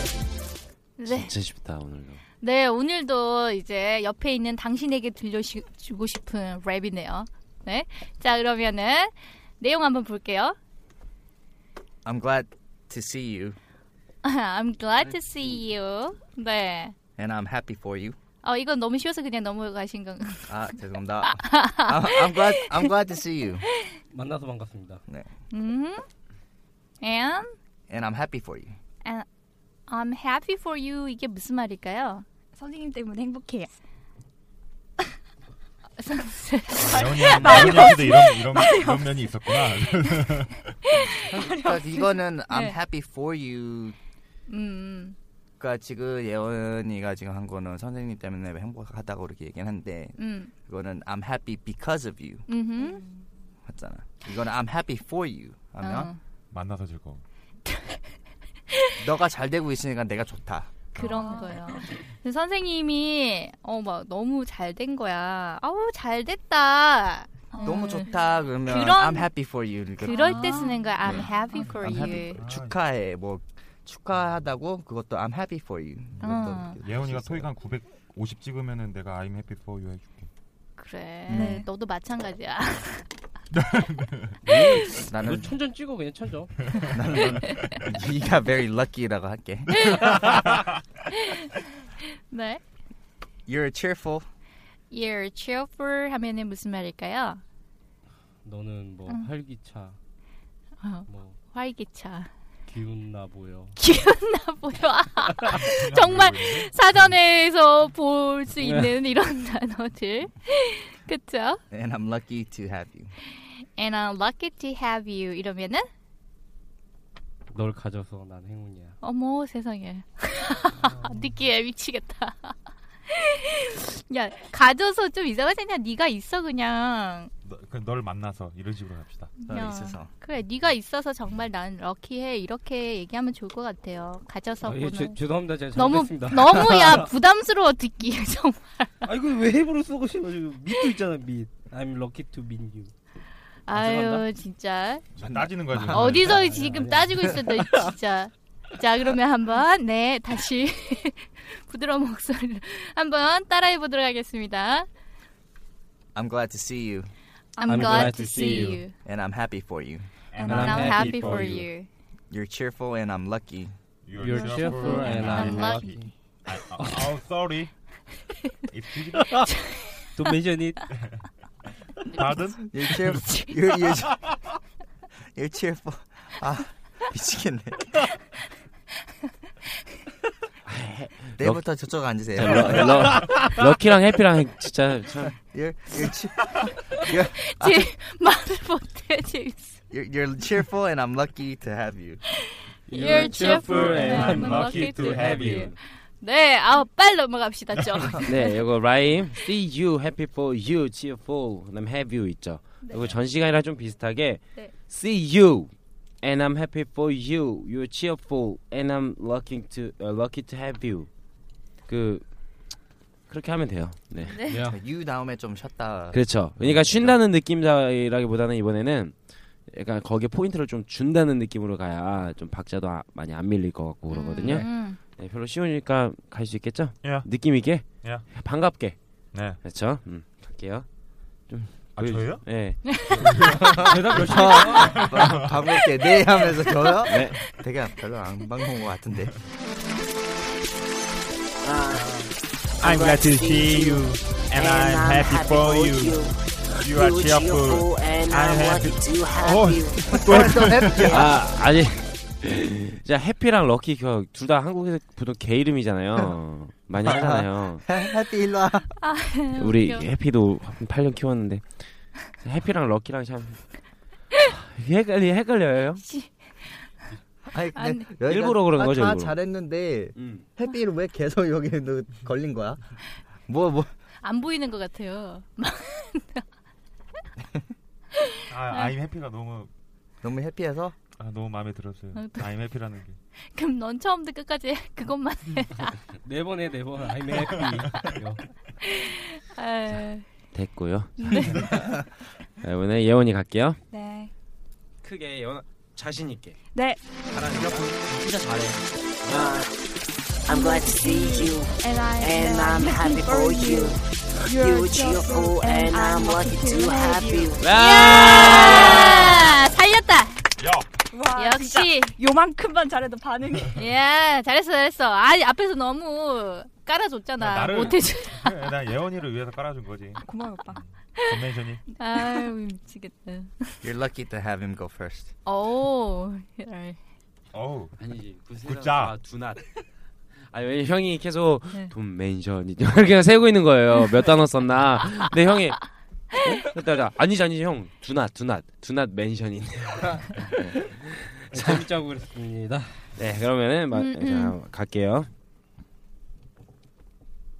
네. 진짜 쉽다 오늘도. 네, 오늘도 이제 옆에 있는 당신에게 들려주고 싶은 랩이네요. 네. 자, 그러면은 내용 한번 볼게요. I'm glad to see you I'm glad to see you. 네. and I'm happy for you. 어, 이건 너무 쉬워서 그냥 넘어가신 건. 아 죄송합니다. I'm, I'm glad I'm glad to see you 만나서 반갑습니다. 음. And and I'm happy for you. I'm happy for you. 이게 무슨 말일까요? 선생님 때문에 행복해요. 예원이 예원이도 이런 이런 이런 면이 있었구나. 그러니까 이거는 I'm 네. happy for you가 음. 지금 예원이가 지금 한 거는 선생님 때문에 행복하다고 이렇게 얘기는 한데 음. 그거는 I'm happy because of you 음흠. 맞잖아. 이거는 I'm happy for you 하면 어, 만나서 즐거워. 너가 잘 되고 있으니까 내가 좋다. 그런 아, 네. 거예요. 그래서 선생님이 어 막 너무 잘 된 거야. 아우 잘 됐다. 너무 좋다 그러면 어. 그런- I'm happy for you. 그러니까 그럴 때 쓰는 거야. I'm 네. happy for I'm you. happy for you. 축하해 뭐 축하하다고 그것도 I'm happy for you. 이것도 어. 이렇게 예원이가 할수 있어요. 토익 한 950 찍으면은 내가 I'm happy for you 해줄게. 그래. 네. 너도 마찬가지야. 이거 나는 뭐 천전 찍어 그냥 천전. 나는 네가 very lucky라고 할게. 네. You're cheerful. You're cheerful 하면은 무슨 말일까요? 너는 뭐 활기차, 어, 뭐 활기차. 기운나 보여. 기운나 보여. 정말 사전에서 볼 수 네. 있는 이런 단어들. 그쵸? And I'm lucky to have you. And I'm lucky to have you. 이러면은 널 가져서 난 행운이야. 어머 세상에 음. 느끼해 미치겠다 야 가져서 좀 이상하지 않냐 네가 있어 그냥 너, 그널 만나서 이런 식으로 갑시다. 야, 나 있어서. 그래 네가 있어서 정말 난 럭키해 이렇게 얘기하면 좋을 것 같아요 가져서 아, 예, 죄, 보는 죄송합니다. 제가 너무 잘못했습니다. 너무야 부담스러워 듣기 정말 아 이거 왜 해부로 쓰고 싶어? 밑도 있잖아 밑. I'm lucky to meet you. 아유 진짜 자, 따지는 음. 거야 지금. 어디서 지금 따지고 있어 너 진짜 자 그러면 한번 네 다시 부드러운 목소리로 한번 따라해 보도록 하겠습니다 I'm glad to see you I'm, glad, to see you. and I'm happy for you. 아, And, I'm, happy, for you. You're cheerful and I'm lucky. You're cheerful and I'm I'm lucky. lucky. I, oh, sorry. It's Don't mention it. pardon. You're cheerful. you're, you're, you're cheerful. 아 미치겠네. 내일부터 네. 저쪽 앉으세요. 럭키랑 해피랑 진짜 참 You're, you're, che- Yeah, 제 말을 못해 재밌어. you're, you're cheerful, and I'm lucky to have you. You're cheerful and I'm lucky to have you. 네, 아 빨리 넘어갑시다 좀. 네, 이거 라임 See you, happy for you, cheerful, and I'm have you 있죠. 그리고 전 시간이랑 좀 비슷하게 네. See you, and I'm happy for you, you're cheerful, and I'm lucky to uh, lucky to have you. 그 그렇게 하면 돼요. 네. You 다음에 좀 쉬었다. 그렇죠. 네, 그러니까 쉰다는 느낌이라기보다는 이번에는 약간 거기에 포인트를 좀 준다는 느낌으로 가야 좀 박자도 아- 많이 안 밀릴 것 같고 그러거든요. 음. 네, 별로 쉬우니까 갈 수 있겠죠? 예. 느낌 있게. 예. 반갑게. 네. 그렇죠. 음, 갈게요. 좀 아, 보여주- 저예요? 예. 아. 대답 열심히 반갑게 아, 네 하면서 저요? 네. 되게 별로 안 반가운 것 같은데. uh, I'm glad to see you, and I'm happy for you. You are cheerful. and I'm I'm happy. lucky to have Oh. you. 아, 아니. 자, 해피랑 럭키 둘다 한국에서 보통 개 이름이잖아요. 많이 하잖아요. 해피 일로 와. 우리 웃겨. 해피도 한 8년 키웠는데 해피랑 럭키랑 참 헷갈리 헷갈려요. 아니, 근데 아니. 여기가 일부러 그런 아, 거죠, 다 일부러. 잘했는데 해피를 왜 계속 여기 너 걸린 거야? 뭐 뭐. 안 보이는 것 같아요. 아, I'm happy가 너무 너무 해피해서 아, 너무 마음에 들었어요. 아이고. I'm happy라는 게. 그럼 넌 처음부터 끝까지 그것만 해. 네번 해, 네 번. I'm happy. 이거. 아유, 됐고요. 자, 이번에 예원이 갈게요. 네. 크게 예원 자신 있게. 네. 진짜 잘해. I'm glad to see you, And I and I'm happy for you. You cheerful, and I'm lucky to have you. 아, 살렸다. 와, 아, 진짜 역시. 요만큼만 잘해도 반응이 예, 잘했어, 잘했어. 아니 앞에서 너무 깔아줬잖아. 야, 나를- 못해줘. 그래, 난 예원이를 위해서 깔아준 거지. 고마워 오빠. 컨벤션이. 아유 미치겠다. You're lucky to have him go first. 오, 어우. 아니지. 구세라. 굿잡. 아, 두낫. 아니 왜냐 형이 계속 네. 돈맨션이 이렇게 세우고 있는 거예요. 몇 단어 썼나. 근데 형이 네? 그랬다, 아니지 아니지 형 두낫 두낫 두낫 맨션이 재밌자고 그랬습니다. 네, 그러면은 마, 음, 자, 음. 갈게요.